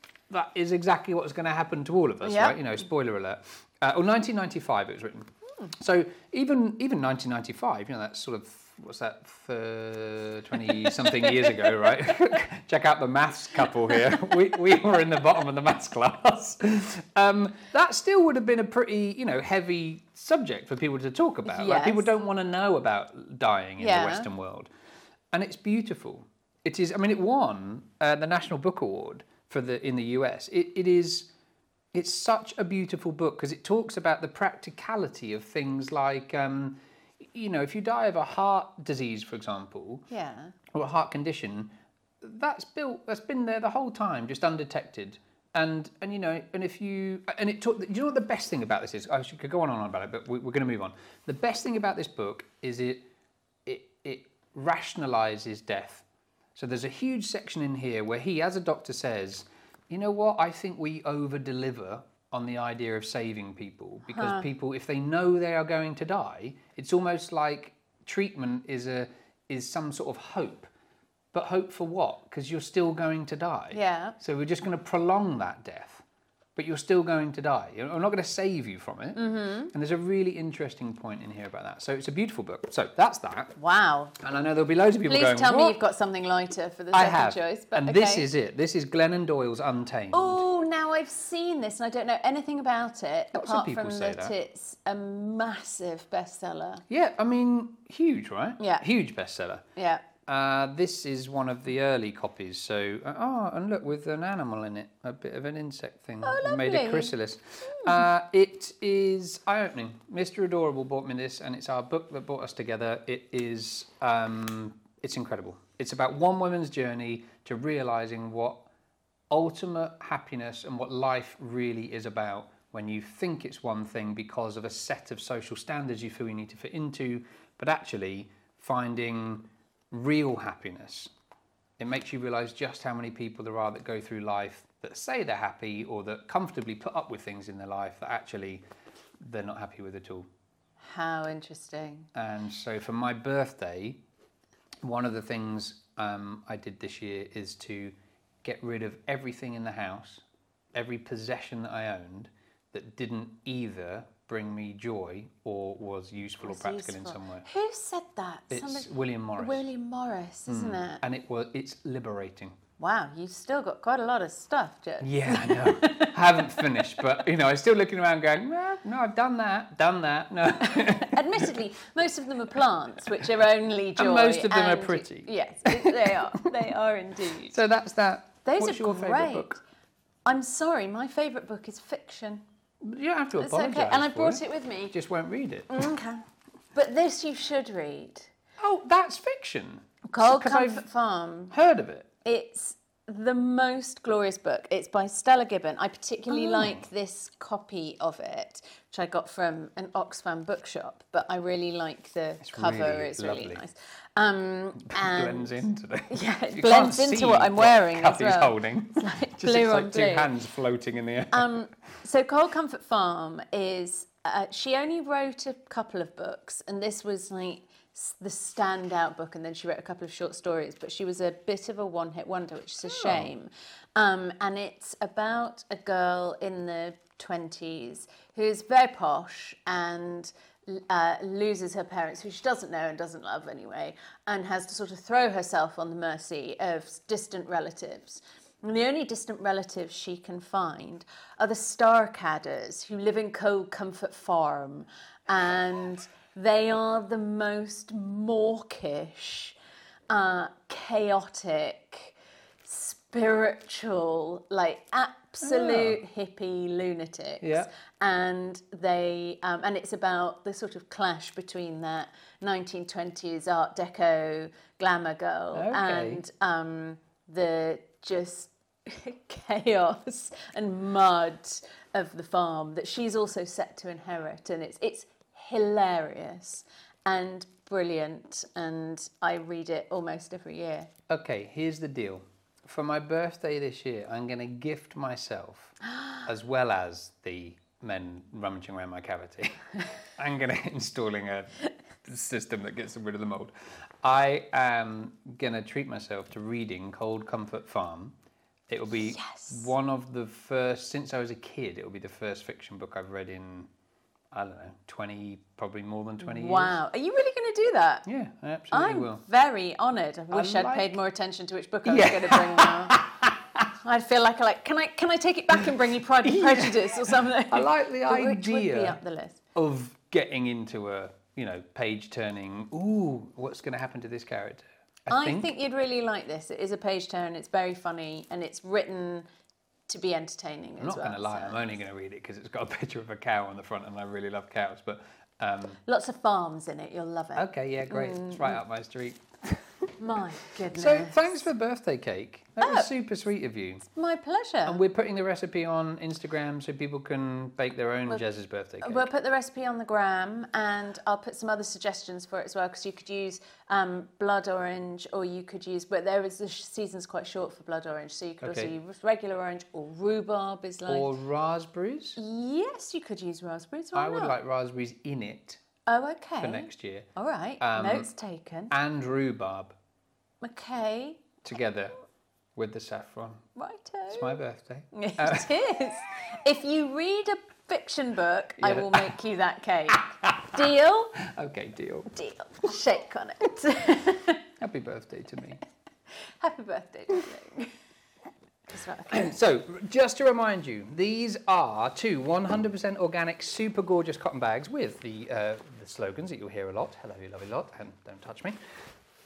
that is exactly what's going to happen to all of us, Yeah. right? You know, spoiler alert. Uh, or 1995, it was written. So even even 1995, you know, that's sort of what's that, uh, 20 something years ago, right? Check out the maths couple here. We, we were in the bottom of the maths class. Um, that still would have been a pretty, you know, heavy subject for people to talk about. Like people Yes. don't want to know about dying in Yeah. the Western world. And it's beautiful. It is. I mean, it won uh, the National Book Award for the in the US. It, it is. It's such a beautiful book because it talks about the practicality of things like, um, you know, if you die of a heart disease, for example, Yeah. or a heart condition, that's built that's been there the whole time, just undetected. And and you know, and if you and it took, you know what the best thing about this is? I should could go on and on about it, but we, we're going to move on. The best thing about this book is it it it rationalizes death. So there's a huge section in here where he, as a doctor, says, you know what? I think we over deliver on the idea of saving people because people, if they know they are going to die, it's almost like treatment is a is some sort of hope. But hope for what? Because you're still going to die. Yeah. So we're just going to prolong that death, but you're still going to die. You know, I'm not going to save you from it. Mm-hmm. And there's a really interesting point in here about that. So it's a beautiful book. So that's that. Wow. And I know there'll be loads of people Please going. tell me "What?" you've got something lighter for the I second have. choice. But and okay. this is it. This is Glennon Doyle's Untamed. Oh, now I've seen this and I don't know anything about it Lots of apart people from say that, that. it's a massive bestseller. Yeah, I mean, huge, right? Yeah. Huge bestseller. Yeah. Uh, this is one of the early copies. So, uh, oh, and look, with an animal in it, a bit of an insect thing. Oh, Made a lovely. Hmm. chrysalis. Uh, it is eye opening. Mr. Adorable bought me this, and it's our book that brought us together. It is, um, it's incredible. It's about one woman's journey to realizing what ultimate happiness and what life really is about when you think it's one thing because of a set of social standards you feel you need to fit into, but actually finding real happiness. It makes you realize just how many people there are that go through life that say they're happy or that comfortably put up with things in their life that actually they're not happy with at all. How interesting. And so for my birthday, one of the things um, I did this year is to get rid of everything in the house, every possession that I owned that didn't either bring me joy or was useful It's or practical useful. in some way. Who said that? It's Somebody- William Morris. Hmm. William Morris, isn't it? And it was it's liberating. Wow, you've still got quite a lot of stuff, Jess. Yeah, I know. I haven't finished, but you know, I'm still looking around going, no, no, I've done that, done that. No. Admittedly, most of them are plants, which are only joy. most of them are and- pretty. Yes, they are. They are indeed. so that's that. Those What's are your great. favourite book? I'm sorry, my favourite book is fiction. You don't have to It's apologise. okay, and I for Mm-hmm. brought it with me. You just won't read it. Okay, but this you should read. Oh, that's fiction. Cold Because Comfort I've Farm. heard of it. It's the most glorious book. It's by Stella Gibbon. I Oh. particularly like this copy of it, which I got from an Oxfam bookshop. But I really like the cover. really it's really lovely. nice. Um, and blends in today. yeah, it You blends can't into see what I'm wearing as Kathy's well. holding. Just blue it's on like blue. two hands floating in the air. So Cold Comfort Farm is uh, she only wrote a couple of books, and this was like s- the standout book. And then she wrote a couple of short stories, but she was a bit of a one-hit wonder, which is a shame. Um, and it's about a girl in the twenties who's very posh and uh, loses her parents, who she doesn't know and doesn't love anyway, and has to sort of throw herself on the mercy of distant relatives. And the only distant relatives she can find are the Starcadders, who live in Cold Comfort Farm, and they are the most mawkish, uh, chaotic, spiritual, like absolute hippie lunatics Yeah. and they um, and it's about the sort of clash between that 1920s art deco glamour girl Okay. and um, the just chaos and mud of the farm that she's also set to inherit and it's it's hilarious and brilliant and I read it almost every year. Okay, here's the deal. For my birthday this year, I'm going to gift myself, as well as the men rummaging around my cavity. I'm going to installing a system that gets rid of the mold. I am going to treat myself to reading Cold Comfort Farm. It will be Yes. one of the first since I was a kid. It will be the first fiction book I've read in I don't know twenty, probably more than twenty years. Wow. Are you really going to do that? Yeah, I absolutely I'm will. very honoured. I wish I would like- paid more attention to which book I was Yeah. going to bring now. I feel like I like can I can I take it back and bring you Pride and Prejudice or something? I like the But Which would be idea. up the list? of getting into a you know page turning. Ooh, what's going to happen to this character? I think. you'd really like this. It is a page turn. It's very funny and it's written to be entertaining I'm not as well. going to lie. so- I'm only going to read it because it's got a picture of a cow on the front, and I really love cows. But um, Lots of farms in it. You'll love it. okay, yeah, great. It's Mm. right up my street. My goodness. So thanks for birthday cake. That Oh. was super sweet of you. My pleasure. And we're putting the recipe on Instagram so people can bake their own Jez's birthday cake. uh, We'll put the recipe on the gram, and I'll put some other suggestions for it as well. Because you could use um, blood orange, or you could use, but there is the sh- season's quite short for blood orange, so you could also Okay. use regular orange or rhubarb is like. or raspberries. yes, you could use raspberries. Why I would not? like raspberries in it Oh, okay. for next year, All right. Um, Notes taken. and rhubarb Okay. together with the saffron. It's Righto. my birthday. it is. If you read a fiction book, I Yeah. will make you that cake. Deal? Okay, deal. Deal. Shake on it. Happy birthday to me. Happy birthday, darling. Is that okay? so, r- just to remind you, these are two 100% organic, super gorgeous cotton bags with the, uh, the slogans that you'll hear a lot Hello, you lovely lot, and don't touch me.